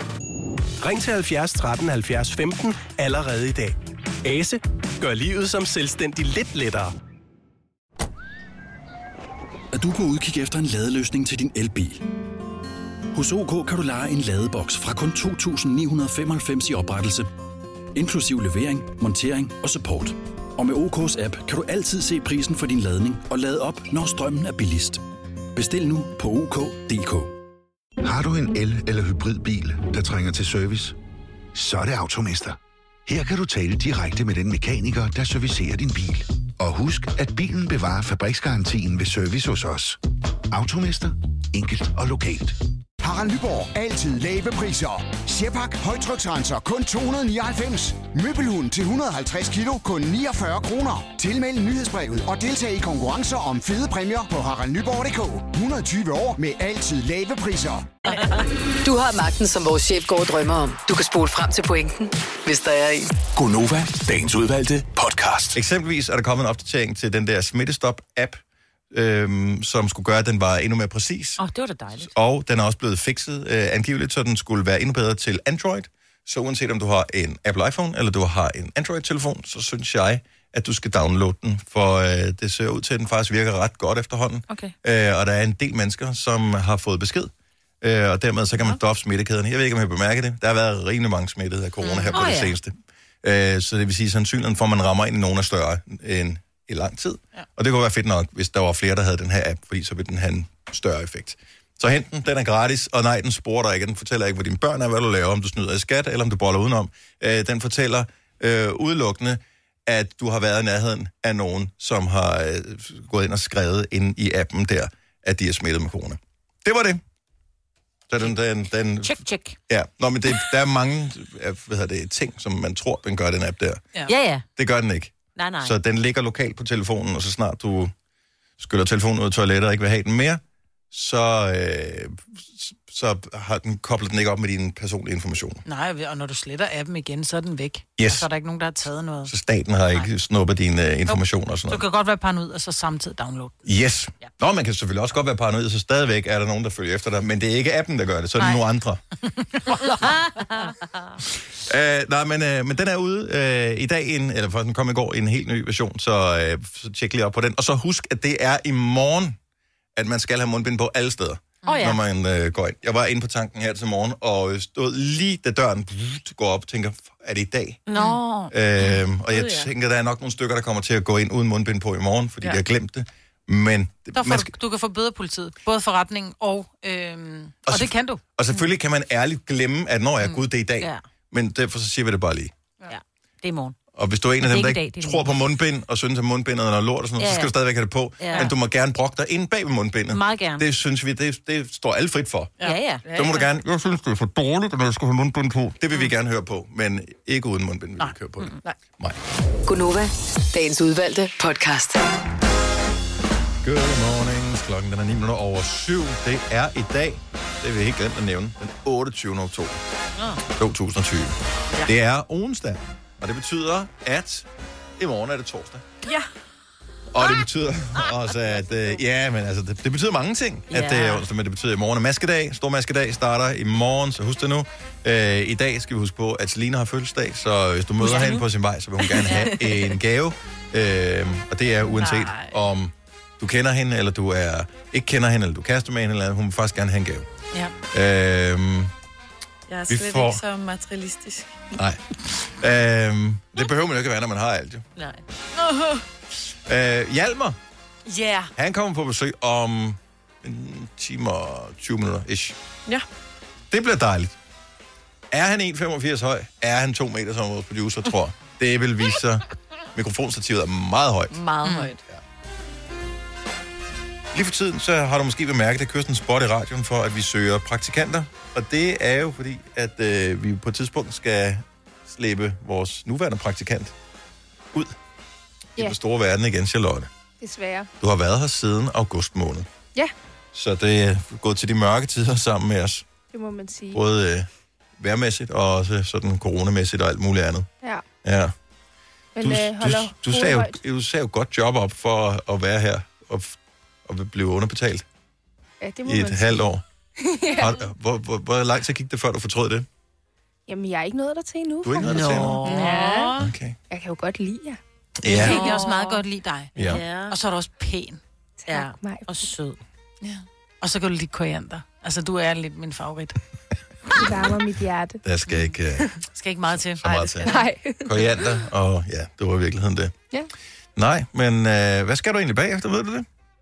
Ring til 70 13 70 15 allerede i dag. Ase gør livet som selvstændig lidt lettere. at du kan udkigge efter en ladeløsning til din elbil. Hos OK kan du lege en ladeboks fra kun 2.995 i oprettelse, inklusiv levering, montering og support. Og med OK's app kan du altid se prisen for din ladning og lade op, når strømmen er billigst. Bestil nu på OK.dk. Har du en el- eller hybridbil, der trænger til service? Så er det Automester. Her kan du tale direkte med den mekaniker, der servicerer din bil. Og husk, at bilen bevarer fabriksgarantien ved service hos os. Automester. Enkelt og lokalt. Harald Nyborg. Altid lave priser. Sjehpak. Højtryksrenser. Kun 299. Møbelhund til 150 kilo. Kun 49 kroner. Tilmeld nyhedsbrevet og deltag i konkurrencer om fede præmier på haraldnyborg.dk. 120 år med altid lave priser. Du har magten, som vores chef går og drømmer om. Du kan spole frem til pointen, hvis der er en. Gonova, dagens udvalgte podcast. Eksempelvis er der kommet en opdatering til den der smittestop-app, øhm, som skulle gøre, at den var endnu mere præcis. Åh, oh, det var da dejligt. Og den er også blevet fikset øh, angiveligt, så den skulle være endnu bedre til Android. Så uanset om du har en Apple iPhone, eller du har en Android-telefon, så synes jeg, at du skal downloade den, for øh, det ser ud til, at den faktisk virker ret godt efterhånden. Okay. Øh, og der er en del mennesker, som har fået besked, øh, og dermed så kan man ja. stoppe smittekæden. Jeg ved ikke, om jeg bemærker det. Der har været rimelig mange smittede af corona her på Åh, det ja. seneste. Øh, så det vil sige, at sandsynligheden for, at man rammer ind i nogen er større end i lang tid. Ja. Og det kunne være fedt nok, hvis der var flere, der havde den her app, fordi så ville den have en større effekt. Så hent den, den er gratis, og nej, den sporer dig ikke, den fortæller ikke, hvor dine børn er, hvad du laver, om du snyder i skat, eller om du boller udenom. Øh, den fortæller øh, udelukkende, at du har været i nærheden af nogen, som har øh, gået ind og skrevet ind i appen der, at de er smittet med corona. Det var det. Så den, den, den Tjek, tjek. Ja, Nå, men det, der er mange øh, hvad hedder det, ting, som man tror, den gør, den app der. Ja, ja. Det gør den ikke. Nej, nej. Så den ligger lokalt på telefonen, og så snart du skyller telefonen ud af toilettet og ikke vil have den mere, så, øh, s- så har den koblet den ikke op med dine personlige informationer. Nej, og når du sletter appen igen, så er den væk. Altså, Yes. Så er der ikke nogen, der har taget noget. Så staten har ikke snuppet dine øh, informationer og Du sådan noget. kan godt være paranoid, og så samtidig download den. Yes. Nå, man kan selvfølgelig også godt være paranoid, så stadigvæk er der nogen, der følger efter dig, men det er ikke appen, der gør det, så er det Nej. nogle andre. Øh, nej, men, øh, men den er ude øh, i dag, en, eller for den kom i går, en helt ny version, så, øh, så tjek lige op på den. Og så husk, at det er i morgen, at man skal have mundbind på alle steder, Åh, ja. når man øh, går ind. Jeg var inde på tanken her til morgen, og øh, stod lige da døren går op, tænker, "F- er det i dag? Nå. Øh, og jeg ja. tænker, der er nok nogle stykker, der kommer til at gå ind uden mundbind på i morgen, fordi ja. Ja. de har glemt det. Men Der får man skal... du, du kan få bøde af politiet, både forretningen og... Øhm, og, og så- det kan du. og selvfølgelig kan man ærligt glemme, at når jeg er gud, det er Altså i dag. Ja. Men derfor så siger vi det bare lige. Ja. Det er i morgen. Og hvis du er en af Det er dem, der ikke i ikke dag, det er tror på mundbind, og synes, at mundbindet er noget lort og sådan noget, Ja, så skal ja. du stadigvæk have det på. Ja. Men du må gerne brokke dig ind bag ved mundbindet. Meget gerne. Det synes vi, det, det står alle frit for. Ja, ja. Så må du gerne, jeg synes, det er for dårligt, når jeg skal have mundbind på. Det vil vi gerne høre på, men ikke uden mundbind vil vi ikke høre på det. Gunova, dagens udvalgte podcast. Good morning. Klokken den er 9 minutter over 7. Det er i dag, det vil jeg ikke glemt at nævne, den 28. oktober 2020. Det er onsdag, og det betyder, at i morgen er det torsdag. Ja. Og det betyder også, at... Øh, ja, men altså, det, det betyder mange ting, at det er Ja. onsdag, men det betyder, at i morgen er maskedag. Stor maskedag starter i morgen, så husk det nu. Øh, I dag skal vi huske på, at Selina har fødselsdag, så hvis du møder det hende nu. på sin vej, så vil hun gerne have en gave. Øh, og det er uanset Nej. om du kender hende, eller du er ikke kender hende, eller du er kærester med hende, eller hun vil faktisk gerne have en gave. Ja. Øh, Jeg er Vi slet får- ikke så materialistisk. nej. Øh, det behøver man jo ikke at være, når man har alt. Jo. Nej. Øh, Hjalmar, Ja. han kommer på besøg om en time og 20 minutter, ish. Ja. Det bliver dejligt. Er han 1,85 høj? Er han 2 meter, som vores producer tror? Det vil vise sig. Mikrofonstativet er meget højt. Meget mm. højt. Lige for tiden, så har du måske bemærket, at der kører sådan en spot i radioen for, at vi søger praktikanter. Og det er jo fordi, at øh, vi på et tidspunkt skal slæbe vores nuværende praktikant ud i Ja, den store verden igen, Charlotte. desværre. Du har været her siden august måned. Ja, Så det er gået til de mørke tider sammen med os. det må man sige. Både øh, værmæssigt og også sådan coronamæssigt og alt muligt andet. Ja. Ja. Men Du, øh, du, holder du, hovedet sagde jo, højt. du sagde jo godt job op for at, at være her og, f- og blive underbetalt Ja, det må i man et sige. halvt år. ja. Har, hvor, hvor, hvor lang tid gik det, før du fortrød det? Jamen, jeg er ikke nået der til endnu. Du er ikke nået dertil endnu? faktisk. Ja. Okay. Jeg kan jo godt lide jer. Ja. Jeg kan egentlig også meget godt lide dig. Ja. Og så er du også pæn. Ja. Og sød. Ja. Og så kan du lide koriander. Altså, du er lidt min favorit. Det varmer mit hjerte. Der skal ikke uh, Skal ikke meget til. så meget til. Nej. Koriander, og ja, det var i virkeligheden det. Ja. Nej, men øh, hvad skal du egentlig bagefter, ved du det?